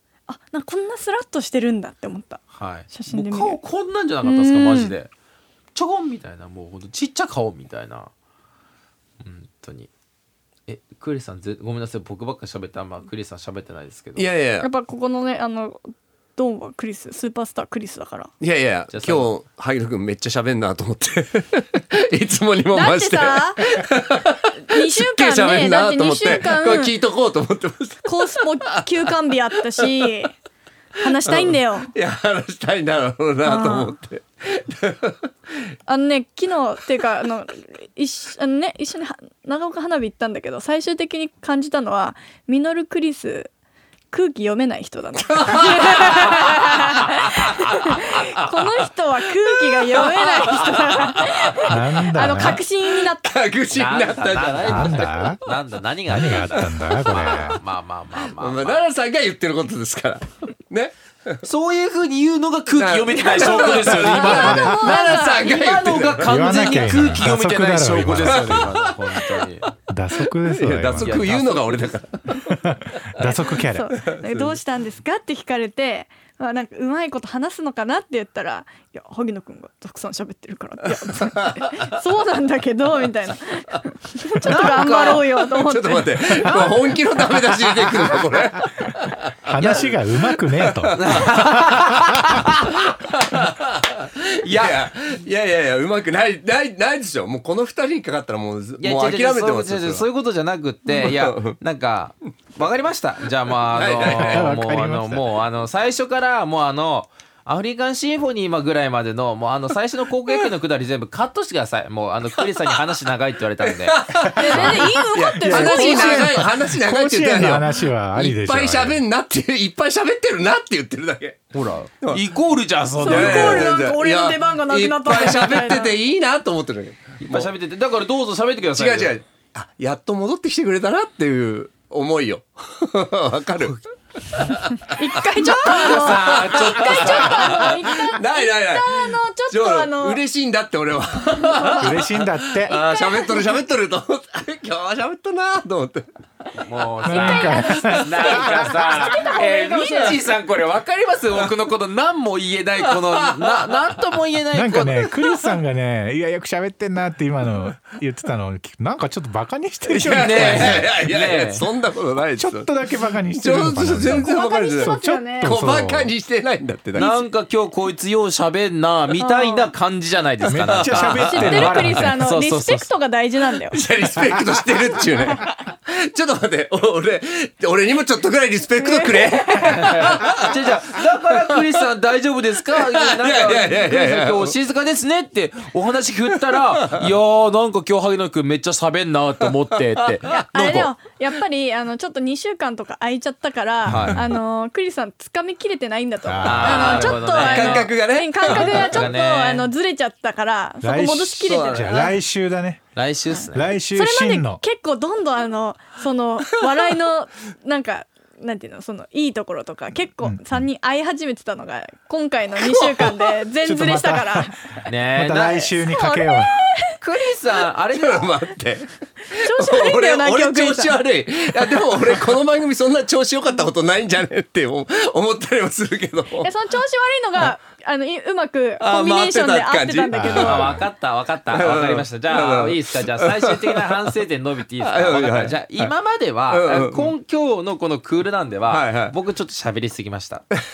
あなんかこんなスラッとしてるんだって思ったはい、写真で見るもう顔こんなんじゃなかったですかうんマジでちょこんみたいなもうほんとちっちゃ顔みたいな本当にえクリスさんぜごめんなさい僕ばっか喋ったあんまクリスさん喋ってないですけいどやいややっぱここのねあのドンはクリススーパースタークリスだからいやいやじゃあ今日萩野君めっちゃ喋んなと思って いつもにもだ増ってしてさ 2週すっげえ間喋ねんだなってと思2って週これ聞間いとこうと思ってましたコースも休館日あったし話したいんだよいや話したいんだろうなと思ってあのね昨日っていうかあの一緒あのね一緒には長岡花火行ったんだけど最終的に感じたのはミノルクリス空気読めな い人だなこの人は空気が読めない人だなんあだの確信になった確信になったじゃんなんなだなんだ何があっ何があたっんだたんだこれまあまあまあままああ、まあまあ、奈良さんが言ってることですからねそういうふうに言うのが空気読めてない証拠ですよね今のね奈良さんが言っ今てのるが完全に空気読めてない証拠ですよね今の本当に打足ですいよや脱今足言うのが俺だから打足キャそラうなんかどうしたんですかって聞かれて、まあ、なんかうまいこと話すのかなって言ったら「いや萩野くんがたくさん喋ってるから」いや そうなんだけど」みたいな「ちょっと頑張ろうよ」と思っちょてっと待って、これ本気のダメ出し出てくるの、これ。話がうまくねえといや、いやいやいや、うまくない、ない、ないでしょもうこの二人にかかったら、もう、もう諦めてます違う違う違うそういうよ。そういうことじゃなくって いやなんかわかりましたじゃあまああのもはういあはいわのかりましたもうあの最初からもうあのアフリカンシンフォニー今ぐらいまでのもうあの最初の高校野球のくだり全部カットしてくださいもうあのクリスさんに話長いって言われ たんで全然いいの分かってる話話が長い、話長い甲って子言って園のないよ。話はありいでっしょぱい喋んなって、いっぱい喋ってるなって言ってるだけ。ほらイコールじゃんそんイコなのールなんか俺の出番がなくなったいやいやいやいっぱい喋ってていいなと思ってるんだいっぱい喋っててだからどうぞ喋ってくけださいど。違う違う。あ、やっと戻ってきてくれたなっていう思いよ。 わかる。一回ちょっとあさあちょっとのちょっとあの一回ないないない。あのちょっとあの嬉しいんだって俺 は。嬉しいんだってあー喋っとる喋っとると思って今日は喋っとるなーと思ってもうさ、なんかさ、えー、ミッチーさんこれわかります僕のこと何も言えない、この、な、なんとも言えない。なんかこのね、クリスさんがね、いや、よく喋ってんなって今の言ってたのを聞く、なんかちょっとバカにしてるよねね。やいやいねや、そんなことないですちょよっとだけバカにしちてるょのっかと全な。然わかりづそらうい。ちょっと小そう馬鹿にしてないんだってだからなんか今日こいつよう喋んな、みたいな感じじゃないですか。めっちゃ喋って知ってるクリスあそのうリそうそスペうクトが大事なんだよいやリスペクトしてるっちゅう ね。ちょっと待って、お俺、俺にもちょっとぐらいリスペクトく れ。じゃじゃだからクリスさん大丈夫ですか。いやなんかいやいやいやいやクリスさん今日お静かですねってお話振ったら、いやーなんか今日萩野君めっちゃ喋んなと思ってって。なんあれでかもやっぱりあのちょっと2週間とか空いちゃったから、はいあのクリスさんつかみきれてないんだと思うあーあのちょっと、なあるのほどね感覚がね感覚がちょっ感覚と、がねあのずれちゃったからそこ来週戻しきれてないじゃあ来週だね。来週っすね。来週それ真までの。結構どんどんあのその笑いのなんかなんていうのそのいいところとか結構3人会い始めてたのが今回の2週間で全ズレしたからねまえ、たな来週にかけよう。クリスさんあれちょっと待って。調子悪いんだ俺、よな今 俺日クリ調ス子さん悪い。いや、でも俺、この番組そんな調子良かったことないんじゃねって思思ったりもするけ ど。いやその調子悪いのがあのいうまくコンビネーションで合ってたんだけどあーあ分かった分かった分かりましたじゃあいいですかじゃあ最終的な反省点伸びていいですかはいはい分かったじゃあ今までうんうはん今今日のこのクールなんではいははい僕ちょっと喋りすぎましたい